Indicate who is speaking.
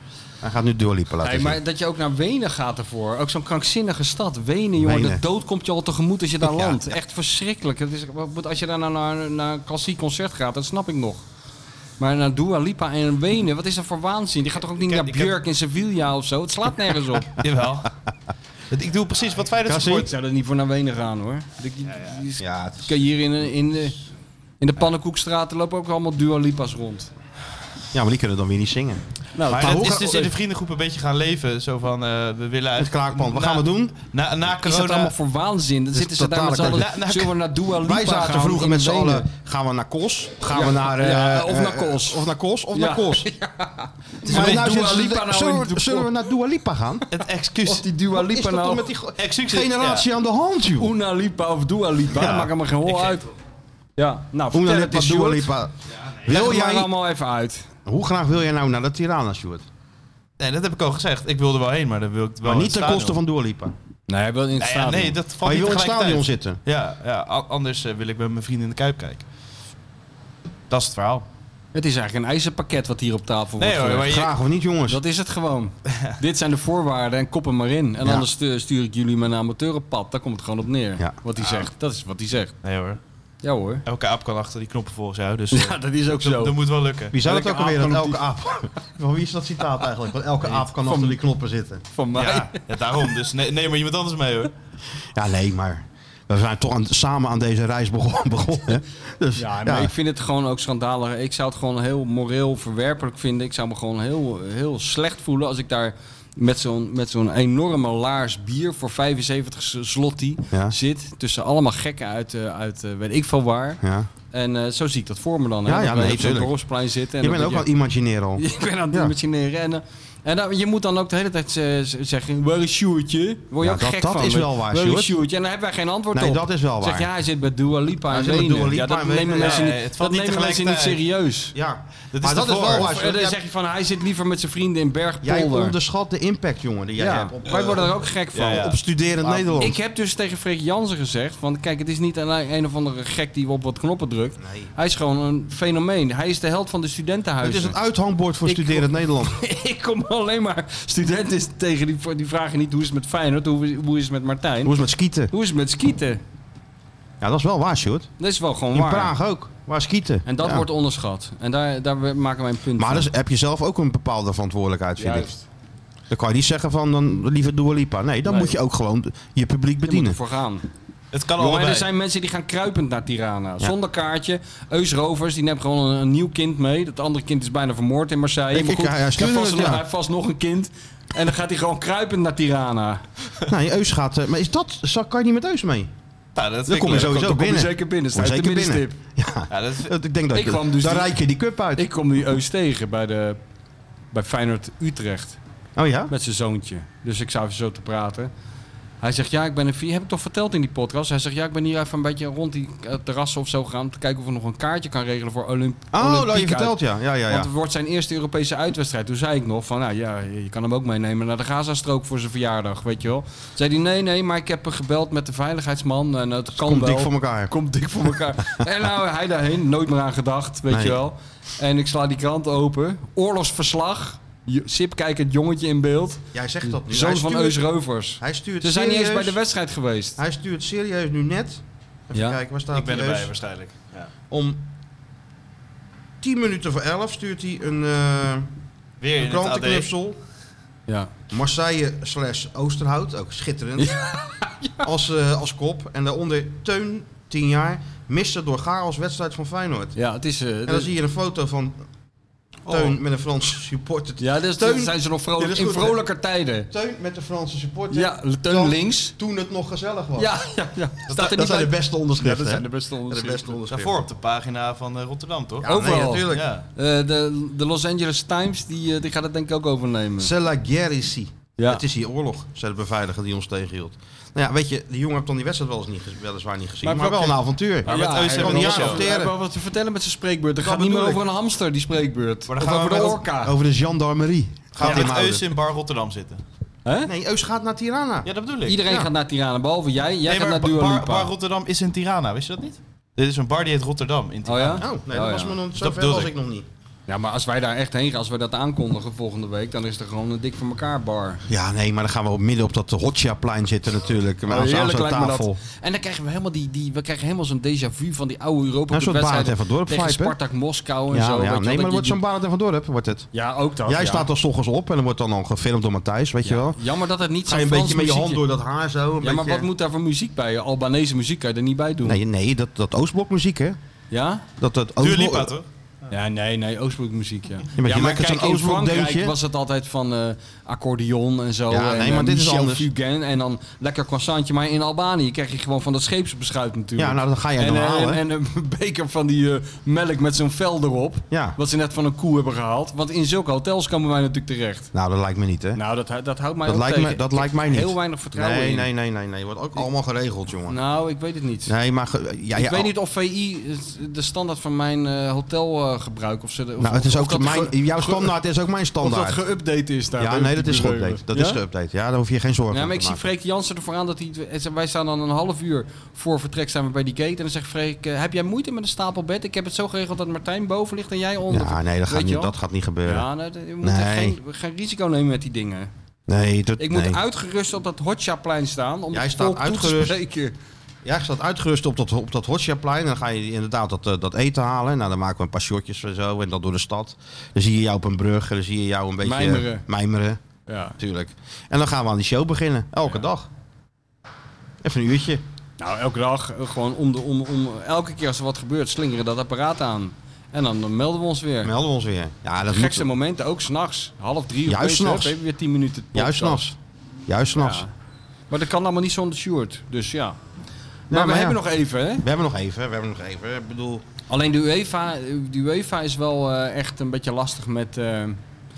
Speaker 1: Hij gaat nu Dua Lipa laten
Speaker 2: Hey,
Speaker 1: zien.
Speaker 2: maar dat je ook naar Wenen gaat ervoor. Ook zo'n krankzinnige stad. Wenen, jongen.
Speaker 1: Wenen.
Speaker 2: De dood komt je al tegemoet als je daar
Speaker 1: Ja.
Speaker 2: landt. Echt verschrikkelijk. Het is, want als je daar nou naar, naar een klassiek concert gaat, dat snap ik nog. Maar naar Dua Lipa en Wenen, wat is dat voor waanzin? Die gaat toch ook niet
Speaker 3: Ik heb-
Speaker 2: naar
Speaker 3: ik heb-
Speaker 2: Björk in Sevilla of zo? Het slaat nergens op.
Speaker 3: Jawel. Het- Ik doe precies wat Feyenoord
Speaker 2: ik
Speaker 3: support.
Speaker 2: zou er niet voor naar Wenen gaan, hoor. Die, die- die-
Speaker 1: Ja, het is-
Speaker 2: kan je hier in, de- in de, in de pannenkoekstraat er lopen ook allemaal Dua Lipa's rond.
Speaker 1: ja, maar die kunnen dan weer niet zingen.
Speaker 2: Nou,
Speaker 3: Maar
Speaker 2: maar
Speaker 3: dat
Speaker 2: hoe
Speaker 3: is
Speaker 2: ga-
Speaker 3: dus in de vriendengroep een beetje gaan leven. Zo van, eh, we willen uit...
Speaker 1: Het kraakpand, wat gaan we
Speaker 3: Na-
Speaker 1: doen?
Speaker 3: Na, na
Speaker 2: is dat
Speaker 3: corona...
Speaker 2: allemaal voor waanzin? Dan
Speaker 1: is
Speaker 2: zitten ze daar met z'n
Speaker 1: totale nou,
Speaker 2: allen.
Speaker 3: kut. Na- na-
Speaker 2: zullen we naar Dua Lipa
Speaker 1: Wij zaten
Speaker 2: gaan
Speaker 1: vroeger
Speaker 2: in
Speaker 1: met z'n
Speaker 2: Wenen?
Speaker 1: allen, gaan we naar Kos? Gaan
Speaker 2: Ja.
Speaker 1: we naar... eh,
Speaker 2: Ja, of
Speaker 1: eh,
Speaker 2: naar Kos.
Speaker 1: Of naar Kos, of
Speaker 2: Ja.
Speaker 1: naar Kos.
Speaker 3: is
Speaker 1: Maar nou
Speaker 3: een
Speaker 2: Dua
Speaker 1: zitten ze-
Speaker 2: Lipa nou
Speaker 1: zullen,
Speaker 2: in
Speaker 1: we-
Speaker 2: de-
Speaker 1: zullen we naar Dua Lipa gaan?
Speaker 3: Het excuus.
Speaker 2: Of die Dua
Speaker 1: Wat is
Speaker 2: Lipa
Speaker 1: dat toch
Speaker 2: nou...
Speaker 1: met die go-
Speaker 3: Excuus.
Speaker 1: generatie aan de hand, joh?
Speaker 2: Una Lipa of Dua Lipa, dat maakt me geen hol uit. Ja,
Speaker 1: Una
Speaker 2: nou, vertel het
Speaker 1: Lipa,
Speaker 2: eens,
Speaker 1: Dua
Speaker 2: Sjoerd.
Speaker 1: Lipa.
Speaker 2: Leg
Speaker 1: Wil
Speaker 2: het maar
Speaker 1: jij,
Speaker 2: allemaal even uit.
Speaker 1: hoe graag wil jij nou naar de Tirana, Stuart?
Speaker 3: Ja. Nee, dat heb ik al gezegd. Ik wilde wel heen, maar dat wil ik wel
Speaker 1: Maar
Speaker 3: in
Speaker 1: niet
Speaker 3: het
Speaker 1: ten
Speaker 3: stadion.
Speaker 1: koste van Dua Lipa.
Speaker 2: Nee, hij wil in het
Speaker 3: Nee, ja,
Speaker 2: stadion.
Speaker 3: nee, dat valt
Speaker 1: Maar je
Speaker 3: niet
Speaker 1: wil in het stadion
Speaker 3: tegelijkertijd.
Speaker 1: zitten.
Speaker 3: Ja, ja, a- anders eh, wil ik met mijn vrienden in de Kuip kijken. Dat is het verhaal.
Speaker 2: Het is eigenlijk een ijzerpakket wat hier op tafel
Speaker 3: Nee
Speaker 2: wordt
Speaker 3: hoor,
Speaker 2: gelegd.
Speaker 3: maar je,
Speaker 1: Graag of niet, jongens?
Speaker 2: Dat is het gewoon. Dit zijn de voorwaarden en kop hem maar in. En
Speaker 1: Ja.
Speaker 2: anders eh, stuur ik jullie mijn amateur op pad. Daar komt het gewoon op neer.
Speaker 1: Ja.
Speaker 2: Wat hij zegt. Dat is wat hij zegt.
Speaker 3: nee hoor.
Speaker 2: Ja hoor.
Speaker 3: Elke aap kan achter die knoppen volgens jou, dus eh,
Speaker 2: Ja, dat is ook
Speaker 3: dat,
Speaker 2: zo.
Speaker 3: dat moet wel lukken.
Speaker 1: Wie zou
Speaker 2: Elke
Speaker 1: dat ook alweer?
Speaker 2: aap
Speaker 1: Dat
Speaker 2: kan
Speaker 1: elke aap. Van wie is dat citaat eigenlijk? Want elke aap kan achter die knoppen zitten.
Speaker 2: Van mij.
Speaker 3: Ja, ja, daarom. Dus nee, neem maar iemand anders mee hoor.
Speaker 1: Ja, nee, maar we zijn toch aan- samen aan deze reis begon- begonnen. Dus,
Speaker 2: Ja,
Speaker 1: ja,
Speaker 2: maar ik vind het gewoon ook schandalig. Ik zou het gewoon heel moreel verwerpelijk vinden. Ik zou me gewoon heel, heel slecht voelen als ik daar met zo'n, met zo'n enorme laars bier voor 75 s- zlotti
Speaker 1: Ja.
Speaker 2: zit. Tussen allemaal gekken uit, eh, uit eh, weet ik veel waar.
Speaker 1: ja.
Speaker 2: En eh, zo zie ik dat voor me dan. hè.
Speaker 1: Ja, ja,
Speaker 2: Dat wij
Speaker 1: nee,
Speaker 2: op zo'n
Speaker 1: tuurlijk.
Speaker 2: dorpsplein zitten. En
Speaker 1: Je
Speaker 2: dat
Speaker 1: bent ook
Speaker 2: je-
Speaker 1: aan het imagineren al.
Speaker 2: Ik ben aan het
Speaker 1: Ja.
Speaker 2: imagineren. En, eh, en dan- je moet dan ook de hele tijd eh, z- zeggen, waar is Sjoerdje? Word je
Speaker 1: Ja,
Speaker 2: ook
Speaker 1: dat-
Speaker 2: gek
Speaker 1: dat
Speaker 2: van.
Speaker 1: is
Speaker 2: me.
Speaker 1: wel waar,
Speaker 2: Waar is
Speaker 1: Sjoerd.
Speaker 2: Sjoerdje? En daar hebben wij geen antwoord
Speaker 1: Nee,
Speaker 2: op.
Speaker 1: dat is wel
Speaker 2: Zeg,
Speaker 1: waar.
Speaker 2: ja, hij zit bij Dua Lipa
Speaker 1: Hij
Speaker 2: en
Speaker 1: zit bij
Speaker 2: Wenen.
Speaker 1: Dua Lipa
Speaker 2: ja, dat
Speaker 1: en
Speaker 2: nemen
Speaker 1: Wenen.
Speaker 2: mensen
Speaker 3: Ja,
Speaker 2: niet,
Speaker 3: het valt
Speaker 2: dat
Speaker 3: niet
Speaker 2: nemen mensen niet
Speaker 3: tegelijkertijd.
Speaker 2: serieus.
Speaker 1: Ja,
Speaker 3: Dat
Speaker 1: maar
Speaker 3: is
Speaker 1: dat
Speaker 3: de
Speaker 1: is wel
Speaker 3: voorwaarde.
Speaker 1: waar.
Speaker 2: Of eh,
Speaker 1: Sjoerd.
Speaker 2: dan
Speaker 1: Jij-
Speaker 2: zeg je van, hij zit liever met zijn vrienden in
Speaker 1: Jij dus-
Speaker 2: Bergpolder.
Speaker 1: onderschat de impact, jongen, die jij
Speaker 2: Ja,
Speaker 1: hebt op,
Speaker 2: wij worden er ook gek van.
Speaker 3: Ja, ja.
Speaker 1: op studerend
Speaker 2: Maar
Speaker 1: Nederland.
Speaker 2: Ik heb dus tegen Freek Jansen gezegd: van kijk, het is niet alleen een of andere gek die op wat knoppen drukt.
Speaker 1: Nee.
Speaker 2: Hij is gewoon een fenomeen. Hij is de held van de
Speaker 1: Het
Speaker 2: studentenhuizen.
Speaker 1: is het uithangbord voor
Speaker 2: Ik-
Speaker 1: studerend Nederland.
Speaker 2: ik kom alleen maar studenten tegen die, die vragen niet hoe is het met Feyenoord, hoe, is- hoe is het met Martijn,
Speaker 1: Hoe
Speaker 2: hoe,
Speaker 1: is het met skieten?
Speaker 2: is het met skieten.
Speaker 1: Ja, dat is wel waar, Sjoerd.
Speaker 2: Dat is wel gewoon
Speaker 1: In
Speaker 2: waar.
Speaker 1: Praag ook. Waar skieten?
Speaker 2: En dat
Speaker 1: Ja.
Speaker 2: wordt onderschat. En daar, daar we- maken wij een punt
Speaker 1: Maar
Speaker 2: van.
Speaker 1: dus heb je zelf ook een bepaalde verantwoordelijkheid, vind
Speaker 2: Juist.
Speaker 1: ik. Dan kan je niet zeggen van, dan liever Dua Lipa. Nee, dan
Speaker 2: Nee.
Speaker 1: moet je ook gewoon je publiek
Speaker 2: Je moet
Speaker 1: bedienen.
Speaker 2: ervoor gaan.
Speaker 3: Het kan
Speaker 2: Jongen,
Speaker 3: allebei.
Speaker 2: er zijn mensen die gaan kruipend naar Tirana. Zonder kaartje. Eus Rovers, die neemt gewoon een, een nieuw kind mee. Dat andere kind is bijna vermoord in Marseille.
Speaker 1: Ik-
Speaker 2: maar
Speaker 1: ik-
Speaker 2: goed,
Speaker 1: hij- hij
Speaker 2: hij,
Speaker 1: stuurde
Speaker 2: heeft vast,
Speaker 1: het, ja.
Speaker 2: nog- hij heeft vast nog een kind. En dan gaat hij gewoon kruipend naar Tirana.
Speaker 1: Nee, Eus gaat... eh, Maar is dat... zal- Kan je niet met Eus mee?
Speaker 3: Ja, dat
Speaker 1: Dan kom je
Speaker 3: zo.
Speaker 1: sowieso
Speaker 2: Dan kom je
Speaker 1: binnen.
Speaker 2: zeker binnen.
Speaker 1: Kom
Speaker 2: Staat op de
Speaker 1: zeker binnen.
Speaker 2: middenstip.
Speaker 1: Ja,
Speaker 3: Ja, dat is-
Speaker 1: dat- ik denk dat
Speaker 2: Ik
Speaker 1: je...
Speaker 2: kwam dus
Speaker 1: daar
Speaker 2: die-
Speaker 1: reik je die cup uit.
Speaker 2: Ik kom die Eus tegen bij, de, bij Feyenoord Utrecht.
Speaker 1: Oh ja?
Speaker 2: Met zijn zoontje. Dus ik zou even zo te praten. Hij zegt, ja, ik ben een vier. Heb ik toch verteld in die podcast? Hij zegt, ja, ik ben hier even een beetje rond die eh, terrassen of zo gegaan. Om te kijken of ik nog een kaartje kan regelen voor Olymp
Speaker 1: Oh,
Speaker 2: Olympiek
Speaker 1: dat je
Speaker 2: uit.
Speaker 1: verteld, ja. Ja, ja,
Speaker 2: Want
Speaker 1: ja.
Speaker 2: het wordt zijn eerste Europese uitwedstrijd. Toen zei ik nog van, nou ja, je kan hem ook meenemen naar de Gazastrook voor zijn verjaardag, weet je wel. Zei hij, nee, nee, maar ik heb gebeld met de veiligheidsman en
Speaker 1: Dus
Speaker 2: het kan
Speaker 1: Komt
Speaker 2: wel.
Speaker 1: dik voor elkaar.
Speaker 2: Komt dik voor elkaar. en nou, hij daarheen, nooit meer aan gedacht, weet
Speaker 1: Nee.
Speaker 2: je wel. En ik sla die krant open. Oorlogsverslag. Jo- Sip kijkt het jongetje in beeld.
Speaker 1: Jij zegt dat nu.
Speaker 2: Zoon
Speaker 1: Hij
Speaker 2: van
Speaker 1: stuurt-
Speaker 2: Eus Rovers.
Speaker 1: Hij stuurt
Speaker 2: Ze zijn niet eens bij
Speaker 1: serieus-
Speaker 2: de wedstrijd geweest.
Speaker 1: Hij stuurt serieus nu net. Even
Speaker 2: Ja.
Speaker 1: kijken, waar staat
Speaker 3: Ik ben
Speaker 1: die
Speaker 3: erbij
Speaker 2: dus-
Speaker 1: Eus?
Speaker 3: waarschijnlijk. Ja.
Speaker 1: Om 10 minuten voor 11 stuurt hij een, eh
Speaker 3: Weer in
Speaker 1: een
Speaker 3: het AD.
Speaker 1: krantenknipsel.
Speaker 2: Ja.
Speaker 1: Marseille slash Oosterhout, ook schitterend. Als, eh, als kop. En daaronder Teun, 10 jaar, miste door chaos wedstrijd van Feyenoord.
Speaker 2: ja, het is... eh,
Speaker 1: En dan zie je een foto van Teun met een Franse supporter.
Speaker 2: Oh. Ja, dus
Speaker 1: Teun-
Speaker 2: dan zijn ze nog vrolijk,
Speaker 1: Ja, dat is
Speaker 2: in
Speaker 1: goed, hè?
Speaker 2: vrolijker tijden.
Speaker 1: Teun met de Franse supporter.
Speaker 2: Ja, Teun
Speaker 1: Dan-
Speaker 2: links.
Speaker 1: Toen het nog gezellig was.
Speaker 2: Ja, ja, ja. Staat er
Speaker 1: dat
Speaker 2: niet
Speaker 1: zijn de
Speaker 2: bij.
Speaker 1: beste onderschriften.
Speaker 2: Ja, dat zijn
Speaker 1: hè?
Speaker 2: de beste onderschriften.
Speaker 1: De beste onderschriften.
Speaker 3: Daarvoor op de pagina van eh, Rotterdam, toch?
Speaker 1: Ja, nee,
Speaker 2: Overal.
Speaker 1: natuurlijk.
Speaker 3: Ja.
Speaker 2: Eh, de, de Los Angeles Times, die, eh, die gaat het denk ik ook overnemen.
Speaker 1: C'est la guerre ici.
Speaker 2: Ja.
Speaker 1: Het is hier oorlog, zei de beveiliger die ons tegenhield. Nou ja, weet je, die jongen heeft dan die wedstrijd wel eens niet, gez- weliswaar niet gezien, maar,
Speaker 2: Maar
Speaker 1: wel
Speaker 2: welke-
Speaker 1: een avontuur.
Speaker 3: Maar met
Speaker 2: Ja, hij
Speaker 3: Eus hebben
Speaker 1: kan
Speaker 3: we
Speaker 1: niet
Speaker 3: nog
Speaker 1: aan-
Speaker 3: zo.
Speaker 2: Hij heeft
Speaker 1: Teren.
Speaker 2: wel wat te vertellen met zijn spreekbeurt. Het
Speaker 1: Dat
Speaker 2: gaat niet meer
Speaker 1: bedoel
Speaker 2: over een hamster, die spreekbeurt.
Speaker 3: Maar
Speaker 2: Of
Speaker 3: dan
Speaker 2: over
Speaker 3: gaan
Speaker 2: de
Speaker 3: we met-
Speaker 2: orka.
Speaker 1: Over de gendarmerie.
Speaker 3: Gaat
Speaker 1: Ja.
Speaker 3: dit Eus in Bar Rotterdam zitten?
Speaker 2: Hè?
Speaker 1: Nee, Eus gaat naar Tirana.
Speaker 3: Ja, dat bedoel ik.
Speaker 2: Iedereen gaat naar Tirana, behalve jij. Jij
Speaker 3: Nee,
Speaker 2: gaat naar
Speaker 3: maar
Speaker 2: Dua
Speaker 3: bar,
Speaker 2: Lipa.
Speaker 3: Bar Rotterdam is in Tirana, wist je dat niet? Dit is een bar die heet Rotterdam in
Speaker 2: oh
Speaker 3: Tirana.
Speaker 2: ja?
Speaker 1: Oh, nee,
Speaker 2: Oh,
Speaker 1: dat was
Speaker 2: ja.
Speaker 1: me nog
Speaker 3: Dat
Speaker 1: zo ver
Speaker 3: bedoelde
Speaker 1: was
Speaker 3: ik.
Speaker 1: ik nog niet.
Speaker 2: Ja, maar als wij daar echt heen gaan, als we dat aankondigen volgende week, dan is er gewoon een dik voor elkaar bar.
Speaker 1: Ja, nee, maar dan gaan we op midden op dat Hotja-plein zitten natuurlijk. Maar aan zo'n- aan zo'n
Speaker 2: lijkt me dat.
Speaker 1: tafel.
Speaker 2: En dan krijgen we helemaal, die, die, we krijgen helemaal zo'n déjà vu van die oude Europa
Speaker 1: Nou, zo'n Barend
Speaker 2: Cup wedstrijden
Speaker 1: en Van Dorp
Speaker 2: tegen
Speaker 1: vibe, hè?
Speaker 2: Spartak Moskou en
Speaker 1: Ja,
Speaker 2: zo. weet je
Speaker 1: ja,
Speaker 2: wel,
Speaker 1: nee, maar
Speaker 2: dat
Speaker 1: dan wordt
Speaker 2: je-
Speaker 1: zo'n Barend en Van Dorp, wordt het.
Speaker 2: Ja, ook dat.
Speaker 1: Jij
Speaker 2: ja.
Speaker 1: staat dan s ochtends op en dan wordt dan al gefilmd door Matthijs, weet je
Speaker 2: Ja.
Speaker 1: wel.
Speaker 2: Jammer dat het niet
Speaker 1: Ga
Speaker 2: zo'n
Speaker 1: je een beetje
Speaker 2: Frans
Speaker 1: met je hand
Speaker 2: muziekje-
Speaker 1: door dat haar zo. een
Speaker 2: Ja, maar
Speaker 1: beetje-
Speaker 2: wat moet daar voor muziek bij? Albanese muziek kan je er niet bij doen.
Speaker 1: Nee, nee dat, dat Oostblokmuziek, hè?
Speaker 2: Ja?
Speaker 1: Dat, dat
Speaker 3: Dua
Speaker 1: Oostblok-
Speaker 3: Lipa, toch?
Speaker 2: Ja, nee, nee, Oostblokmuziek, ja.
Speaker 1: je
Speaker 2: ja, maar
Speaker 1: lekker
Speaker 2: kijk,
Speaker 1: zo'n
Speaker 2: in Frankrijk
Speaker 1: Oostblokdeuntje.
Speaker 2: was het altijd van eh, accordeon en zo.
Speaker 1: Ja,
Speaker 2: en,
Speaker 1: nee,
Speaker 2: eh,
Speaker 1: maar dit is
Speaker 2: Michel
Speaker 1: anders.
Speaker 2: Fugain en dan lekker croissantje. Maar in Albanië krijg je gewoon van dat scheepsbeschuit natuurlijk.
Speaker 1: Ja, nou, dat ga jij
Speaker 2: en,
Speaker 1: dan
Speaker 2: eh,
Speaker 1: halen.
Speaker 2: en,
Speaker 1: hè?
Speaker 2: en een beker van die eh, melk met zo'n vel erop.
Speaker 1: Ja.
Speaker 2: Wat ze net van een koe hebben gehaald. Want in zulke hotels komen wij natuurlijk terecht.
Speaker 1: Nou, dat lijkt me niet, hè?
Speaker 2: Nou, dat, hou- dat houdt mij
Speaker 1: dat,
Speaker 2: ook
Speaker 1: lijkt
Speaker 2: tegen.
Speaker 1: me, dat
Speaker 2: Ik
Speaker 1: lijkt mij
Speaker 2: heb
Speaker 1: niet.
Speaker 2: Heel weinig vertrouwen
Speaker 1: Nee,
Speaker 2: in.
Speaker 1: nee, nee, nee, nee. Wordt ook allemaal geregeld, jongen.
Speaker 2: Nou, ik weet het niet.
Speaker 1: Nee, maar... ge- ja,
Speaker 2: ik
Speaker 1: ja, oh.
Speaker 2: weet niet of VI het- de standaard van mijn eh, hotel eh, gebruikt. Of ze de, of,
Speaker 1: Nou, het is
Speaker 2: of
Speaker 1: ook
Speaker 2: dat
Speaker 1: mijn,
Speaker 2: ge-
Speaker 1: jouw standaard is ook mijn
Speaker 2: Of dat
Speaker 1: standaard.
Speaker 2: geüpdate is daar.
Speaker 1: ja,
Speaker 2: bij
Speaker 1: nee,
Speaker 2: de
Speaker 1: dat is
Speaker 2: bureau.
Speaker 1: geüpdate. Dat
Speaker 2: Ja?
Speaker 1: is geüpdate. Ja, daar hoef je geen zorgen
Speaker 2: Ja, maar ik
Speaker 1: te
Speaker 2: zie
Speaker 1: maken.
Speaker 2: Freek Jansen ervoor aan dat hij... hij zei, Wij staan dan een half uur voor vertrek staan we bij die gate. En dan zegt Freek, eh, heb jij moeite met een stapelbed? Ik heb het zo geregeld dat Martijn boven ligt en jij onder.
Speaker 1: Ja, nee, dat
Speaker 2: Weet
Speaker 1: gaat,
Speaker 2: je
Speaker 1: niet,
Speaker 2: wel?
Speaker 1: dat gaat niet gebeuren.
Speaker 2: Ja, nee, dat- je moet er
Speaker 1: Nee.
Speaker 2: geen, geen risico nemen met die dingen.
Speaker 1: Nee, dat,
Speaker 2: Ik moet
Speaker 1: nee.
Speaker 2: uitgerust op dat hotshotplein staan om
Speaker 1: Jij
Speaker 2: het
Speaker 1: staat
Speaker 2: volk toe te
Speaker 1: uitgerust.
Speaker 2: spreken.
Speaker 1: Ja, je staat uitgerust op dat, op dat Hotshotplein. En dan ga je inderdaad dat, eh, dat eten halen. Nou, dan maken we een paar shotjes en zo. En dat door de stad. Dan zie je jou op een brug. En dan zie je jou een beetje... eh,
Speaker 2: Mijmeren.
Speaker 1: Mijmeren,
Speaker 2: Ja.
Speaker 1: natuurlijk. En dan gaan we aan die show beginnen. Elke dag. Even een uurtje.
Speaker 2: Nou, elke dag eh, gewoon om de om, om elke keer als er wat gebeurt, slingeren dat apparaat aan. En dan eh, melden we ons weer.
Speaker 1: Melden we ons weer. Ja, dat
Speaker 2: Gekste
Speaker 1: moet...
Speaker 2: momenten, ook s'nachts. Half drie of
Speaker 1: Juist
Speaker 2: weet je,
Speaker 1: s'nachts.
Speaker 2: Even weer tien minuten. podcast.
Speaker 1: Juist s'nachts. Juist s'nachts.
Speaker 2: Ja. Maar dat kan allemaal niet zonder Sjoerd. Dus ja. Maar we
Speaker 1: maar ja.
Speaker 2: hebben nog even, hè?
Speaker 1: We hebben nog even. We hebben nog even. Ik bedoel...
Speaker 2: Alleen de UEFA, de UEFA is wel eh, echt een beetje lastig met eh,